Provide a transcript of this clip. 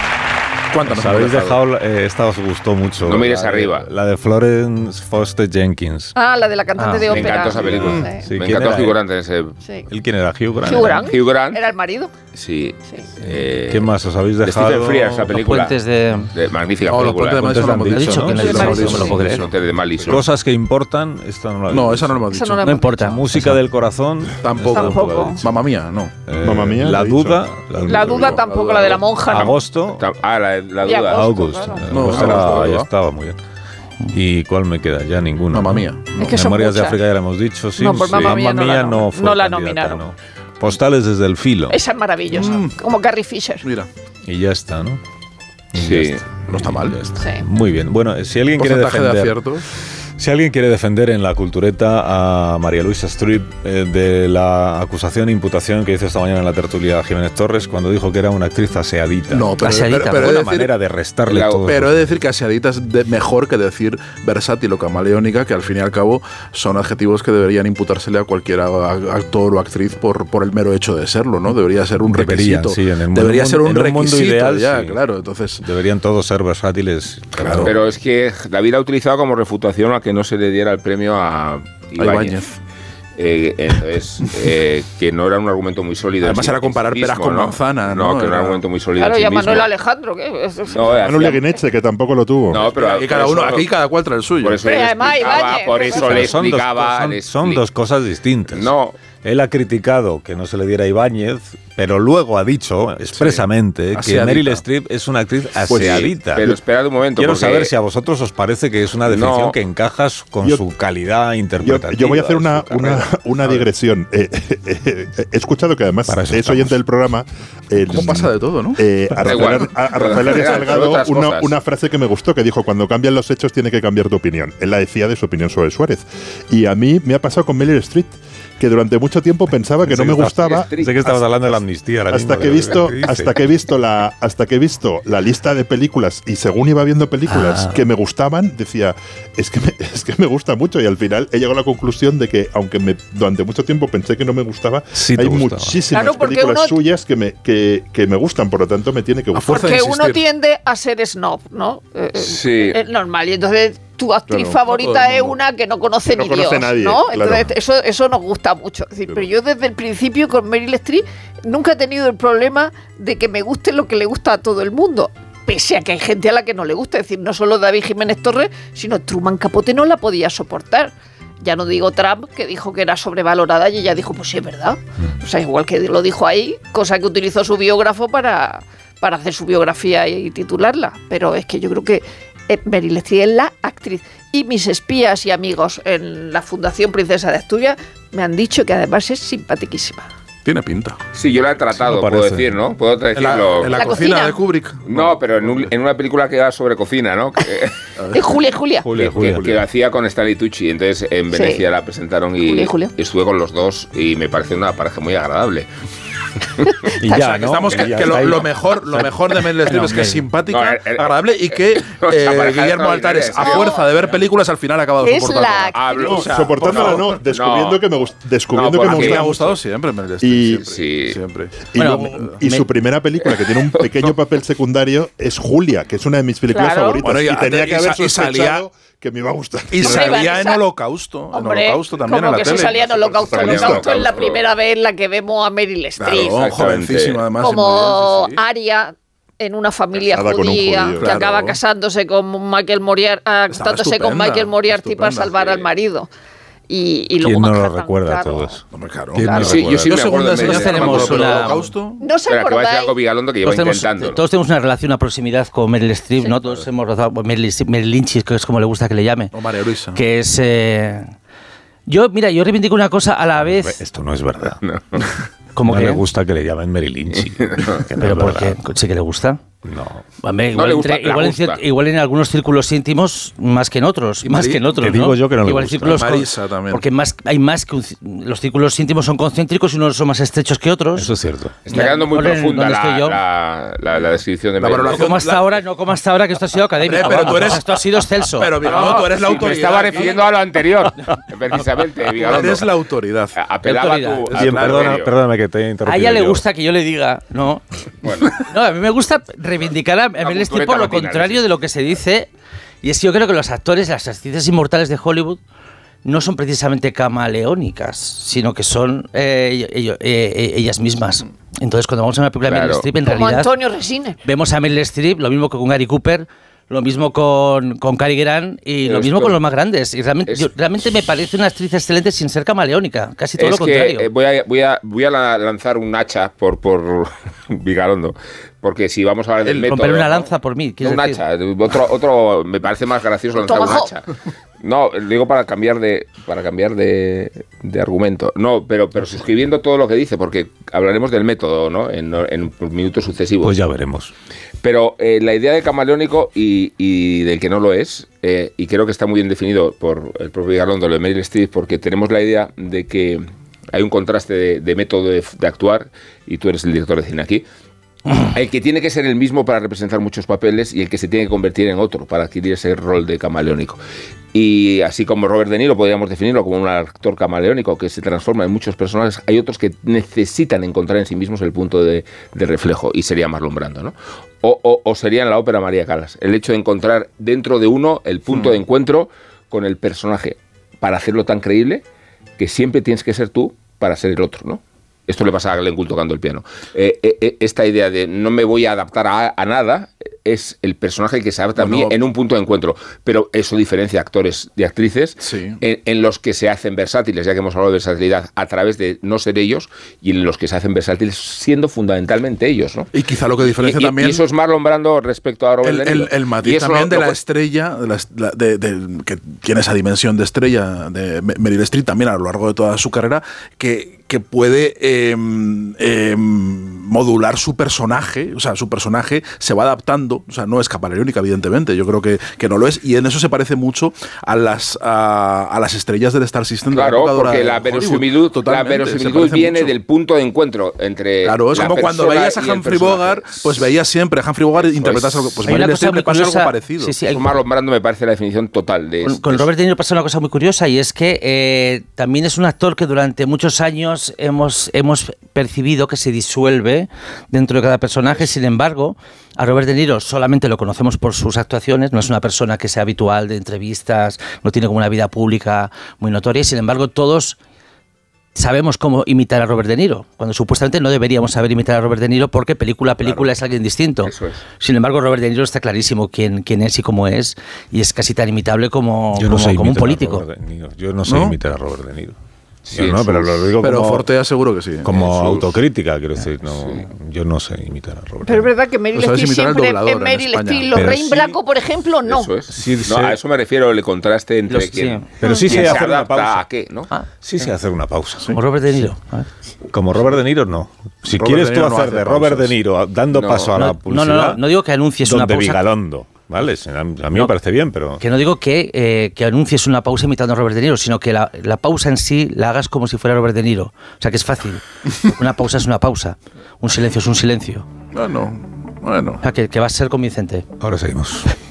¿Cuántas Os nos habéis hemos dejado? dejado, eh, esta os gustó mucho. No mires La de- arriba. La de Florence Foster Jenkins. Ah, la de la cantante Ah, de Me ópera. encantó esa película. Sí, Sí, Me ¿quién encantó era? Hugh Grant en ese. sí. ¿El quién era? Hugh Grant. Hugh Grant. Hugh Grant. Era el marido. Sí. Sí. Eh, ¿Qué más os habéis de dejado? Stephen Frears, la Los película. puentes de. De- magnífica No, los película. puentes de Madison lo hemos ¿Lo he dicho. dicho? ¿no? Que no Sí, lo lo hemos dicho, me lo dicho. puedo creer. Los puentes de Madison. Cosas que importan, esta no la No, esa no lo hemos Esa dicho. no la No importa. Música del corazón. Tampoco. Tampoco. Mamma mía, no. Eh, Mamma mía, La lo he dicho. duda. La duda tampoco, la de la monja. no. Agosto. Ta- Ah, la, la Ya, duda. vos. August. claro. Eh, No, August no, era- no, no, ya no. estaba muy bien. ¿Y cuál me queda? Ya ninguna. Mamma ¿no? mía. Es que son Memorias de muchas. África ya la hemos dicho, sí. No, por Sí. Mamma Mía no la Mía nom- fue no la candidata, nominaron. no. Postales desde el filo. Esa es maravillosa. Mm. Como Carrie Fisher. Mira, Y ya está, ¿no? Y pues. Sí. ya está. no está mal. Ya está. Sí. Muy bien. Bueno, eh, si alguien quiere Porcentaje de defender aciertos. Si alguien quiere defender en la cultureta a María Luisa Strip eh, de la acusación e imputación que hizo esta mañana en la tertulia Jiménez Torres cuando dijo que era una actriz aseadita. No, pero, Aseadita, pero, pero Buena he de decir- manera de restarle la- todo. pero he de decir que aseadita es de- mejor que decir versátil o camaleónica, que al fin y al cabo son adjetivos que deberían imputársele a cualquier a- actor o actriz por, por el mero hecho de serlo, ¿no? Debería ser un Deberían, requisito. sí, en el mundo- debería ser un en un mundo requisito ideal, ya, sí. claro. Entonces, Deberían todos ser versátiles. Claro. Pero es que David ha utilizado como refutación a que no se le diera el premio a Ibáñez. Ibáñez. Eh, entonces, eh, que no era un argumento muy sólido. Además en sí- era comparar en sí peras mismo, con manzana, No, ¿no? que no era Era- un argumento muy sólido. Claro, en sí y a mismo. Manuel Alejandro. ¿qué? Es- es- No, hacía- Manuel Guineche, que tampoco lo tuvo. No, pero. y cada por uno, eso- aquí cada cual trae el suyo. Por eso Pero le además explicaba, Ibáñez, por pues, eso Pero le son dos, explicaba. son- le son expli- dos cosas distintas. No, Él ha criticado que no se le diera a Ibáñez, pero luego ha dicho expresamente que Aseadita. Meryl Streep es una actriz Pues sí, aseadita. pero esperad un momento. Quiero porque saber si a vosotros os parece que es una definición No. que encaja su- con Yo- su calidad Yo, interpretativa. yo voy a hacer su una, una, carrera. una digresión. Eh, eh, eh, he escuchado que además Para eso es oyente estamos. del programa. el- ¿Cómo pasa de todo, no? eh, a Da igual. Rafael, a- a Rafael Arias Sobre Salgado otras una, cosas. una frase que me gustó que dijo cuando cambian los hechos tiene que cambiar tu opinión. Él la decía de su opinión sobre Suárez. Y a mí me ha pasado con Meryl Street que durante mucho tiempo pensaba que no me gustaba Sé que estabas hablando de la amnistía. ¿eh? ahora hasta mismo, que he de- visto ¿qué dices? hasta que he visto la hasta que he visto la lista de películas y según iba viendo Ah. películas que me gustaban decía es que me, es que me gusta mucho y al final he llegado a la conclusión de que aunque me, durante mucho tiempo pensé que no me gustaba Sí te hay gustaba. muchísimas Claro, porque películas uno- suyas que me que, que me gustan por lo tanto me tiene que A gustar fuerza de Porque uno insistir. tiende a ser snob, ¿no? Eh, eh, Sí. Es normal. Y entonces tu actriz Claro, no favorita todo el es mundo. una que no conoce Que no ni conoce Dios, nadie, ¿no? claro. Entonces eso, eso nos gusta mucho. Es decir, pero yo desde el principio con Meryl Streep nunca he tenido el problema de que me guste lo que le gusta a todo el mundo. Pese a que hay gente a la que no le gusta. Es decir, no solo David Jiménez Torres, sino Truman Capote no la podía soportar. Ya no digo Trump, que dijo que era sobrevalorada y ella dijo, pues sí, es verdad. Mm. O sea, igual que lo dijo ahí, cosa que utilizó su biógrafo para, para hacer su biografía y titularla. Pero es que yo creo que eh, Meryl Streep es la actriz. Y mis espías y amigos en la Fundación Princesa de Asturias me han dicho que además es simpaticísima. Tiene pinta. Sí, yo la he tratado, Sí, me puedo parece. decir, ¿no? Puedo decirlo. en la, La cocina, cocina. de Kubrick. No, pero en, un- en una película que va sobre cocina, ¿no? Que- Eh, Julia, Julia. Julia, que, Julia. que- que lo hacía con Stanley Tucci. Entonces en Sí. Venecia la presentaron y, Julio, Julio. y estuve con los dos y me pareció una pareja muy agradable. Y O sea, ya, que ¿no? estamos Y que, ya que está lo, ahí. lo mejor, lo mejor de Meryl Streep es que es No, simpática, eh, eh, agradable y que o sea, eh, pareja Guillermo extraordinaria, Altares, a serio. fuerza de ver películas, al final ha acabado Es soportándola. la- Hablo, No, o sea, soportándola por favor. no descubriendo que me gust- descubriendo No, que me Me porque- gusta ha Digamos, gustado siempre Meryl Y- Streep. siempre, Sí. siempre. eh, Y, Bueno, luego- me- y su primera película, que tiene un pequeño papel secundario, es Julia, que es una de mis películas Claro. favoritas. Bueno, y- y tenía y que haber sa- y sospechado salía- que me iba a gustar. Y Hombre, salía en Vanessa. Holocausto. Hombre, en Holocausto también como en la que tele. se salía en Holocausto. Salía en Holocausto es la Holocausto. primera vez en la que vemos a Meryl Streep. Claro, jovencísimo además. y como muy bien, sí, sí. Aria en una familia Casada con un judía judío, que claro. acaba casándose con Michael Moriarty, ah, Estaba casándose con estupenda, Michael Moriarty para estupenda, salvar sí. al marido. Y, y luego ¿Quién no lo Manhattan, recuerda a claro. todos? Hombre, claro. ¿Quién Claro. no Sí, recuerda? sí, Yo me segunda acuerdo vez de- Nosotros que me tenemos acuerdo del una- Holocausto. ¿No os Espera, que voy a decir acordáis? algo Vigalondo que llevo Todos tenemos, intentando. todos tenemos una relación, una proximidad con Meryl Streep, ¿no? Todos hemos rozado bueno, Meryl, Streep- Meryl Lynch, que es como le gusta que le llame. O María Luisa. Que es... eh, yo, mira, yo reivindico una cosa a la vez... Esto no es verdad. Como no que... le gusta que le llamen Merilyn. Pero porque sí que le gusta. No. Hombre, No igual, le gusta, entre- la igual en gusta. cier- igual en algunos círculos íntimos más que en otros, más Mari- que en otros, te digo ¿no? yo que no le igual en gusta. círculos con- Marisa también. Porque más hay más que un ci- los círculos íntimos son concéntricos y unos son más estrechos que otros. Eso es cierto. Está quedando muy Ahora, profunda ¿dónde estoy la, yo? la- la- la descripción de La Meryl. No valoración. como hasta La- ahora, no como hasta ahora que esto ha sido académico. Hombre, pero tú eres- Esto ha sido excelso. Pero Vigalondo, tú eres la Sí, autoridad. Me estaba aquí. refiriendo a lo anterior, precisamente, Vigalondo. Eres la autoridad. A- Apelaba a tu- autoridad. a Bien, Ah, tu perdona, criterio. perdóname que te he interrumpido. a ella le yo. gusta que yo le diga, ¿no? Bueno, No, a mí me gusta reivindicar a a Meryl Streep cultureta por lo matinal, contrario sí. de lo que se dice. Y es que yo creo que los actores, las actrices inmortales de Hollywood, no son precisamente camaleónicas, sino que son eh, ello- eh, eh, ellas mismas. Entonces, cuando vamos a una película de Meryl Claro. Streep, en Como realidad Antonio Resines. vemos a Meryl Streep, lo mismo que con Gary Cooper, lo mismo con, con Cary Grant y lo Es mismo que- con los más grandes. Y realmente, es- yo- realmente me parece una actriz excelente sin ser camaleónica, casi todo es lo que contrario. eh, voy a, voy, a, voy a la- lanzar un hacha por, por Vigalondo, porque si vamos a hablar del El método... romper una ¿no? lanza por mí, No, quieres un decir. hacha, eh, otro, otro, me parece más gracioso lanzar un Tomahawk. hacha. No, digo para cambiar de para cambiar de, de argumento. No, pero, pero suscribiendo todo lo que dice, porque hablaremos del método, ¿no? En, en minutos sucesivos. Pues ya veremos. Pero eh, la idea de camaleónico y, y del que no lo es, eh, y creo que está muy bien definido por el propio Garlondo, lo de Meryl Streep, porque tenemos la idea de que hay un contraste de, de método de, de actuar, y tú eres el director de cine aquí, el que tiene que ser el mismo para representar muchos papeles y el que se tiene que convertir en otro para adquirir ese rol de camaleónico. Y así como Robert De Niro podríamos definirlo como un actor camaleónico que se transforma en muchos personajes, hay otros que necesitan encontrar en sí mismos el punto de, de reflejo y sería Marlon Brando, ¿no? O, o- o sería en la ópera María Calas, el hecho de encontrar dentro de uno el punto de encuentro con el personaje para hacerlo tan creíble que siempre tienes que ser tú para ser el otro, ¿no? Esto le pasa a Glenn Gould tocando el piano. Eh, eh, eh, esta idea de no me voy a adaptar a, a nada, es el personaje que se adapta a mí Bueno. en un punto de encuentro. Pero eso diferencia actores y actrices Sí. en, en los que se hacen versátiles, ya que hemos hablado de versatilidad, a través de no ser ellos y en los que se hacen versátiles siendo fundamentalmente ellos, ¿no? Y quizá lo que diferencia Y- y- también. y eso es Marlon Brando respecto a Robert el, De el, Niro. el Y matiz eso también lo- pues de lo la cu- estrella, de la est- la- de- de- que tiene esa dimensión de estrella de Me- Meryl Streep también a lo largo de toda su carrera, que, que puede eh, eh, modular su personaje, o sea, su personaje se va adaptando, o sea, no es capaleirónica, evidentemente, yo creo que, que no lo es, y en eso se parece mucho a las, a, a las estrellas del Star System. de Claro, época dorada porque de la Hollywood. verosimilitud, la Totalmente, se verosimilitud parece viene mucho. del punto de encuentro entre. Claro, es la como cuando persona veías a y el Humphrey personaje. Bogart, pues veías siempre a Humphrey Bogart interpretar algo. Pues Hay una Meryl cosa Streep muy le pasa algo curiosa- parecido. sí, sí, hay- Eso Marlon Brando me parece la definición total de Con, es- con es- Robert De Niro pasa una cosa muy curiosa y es que eh, también es un actor que durante muchos años hemos, hemos percibido que se disuelve dentro de cada personaje. Sin embargo, a Robert De Niro solamente lo conocemos por sus actuaciones, no es una persona que sea habitual de entrevistas, no tiene como una vida pública muy notoria. y Sin embargo, todos sabemos cómo imitar a Robert De Niro, cuando supuestamente no deberíamos saber imitar a Robert De Niro porque película a película es alguien distinto. Eso es. Sin embargo, Robert De Niro está clarísimo quién, quién es y cómo es, y es casi tan imitable como, Yo no como, sé como imitar un a político. Robert De Niro. Yo no sé ¿No? imitar a Robert De Niro. Sí, Yo no, en pero sus- lo digo Pero como, Fortea seguro que sí. como en sus- autocrítica, quiero decir. No, Yo no sé imitar a Robert Pero es De Niro. verdad que Meryl Lo sabes Streep imitar al siempre doblador es en Meryl España. Streep. Los Pero Rey sí- Blanco, por ejemplo, no. Eso es. Sí, no, sí. a eso me refiero el contraste entre Los- quién, sí. Pero sí quién sé se hacer una adapta pausa. a qué, ¿no? Ah, Sí sé hacer una pausa. Como Robert De Niro. A ver. Como Robert De Niro, no. Si Robert quieres De tú Niro no hacer hace de Robert pausas. De Niro a- dando No, paso a no, la no, publicidad. no, no, no digo que anuncies una donde pausa. Vigalondo, ¿vale? Se- A mí me No. parece bien, pero... Que no digo que, eh, que anuncies una pausa imitando a Robert De Niro, sino que la, la pausa en sí la hagas como si fuera Robert De Niro. O sea que es fácil. Una pausa es una pausa. Un silencio es un silencio. Bueno, bueno. O sea que, que va a ser convincente. Ahora seguimos.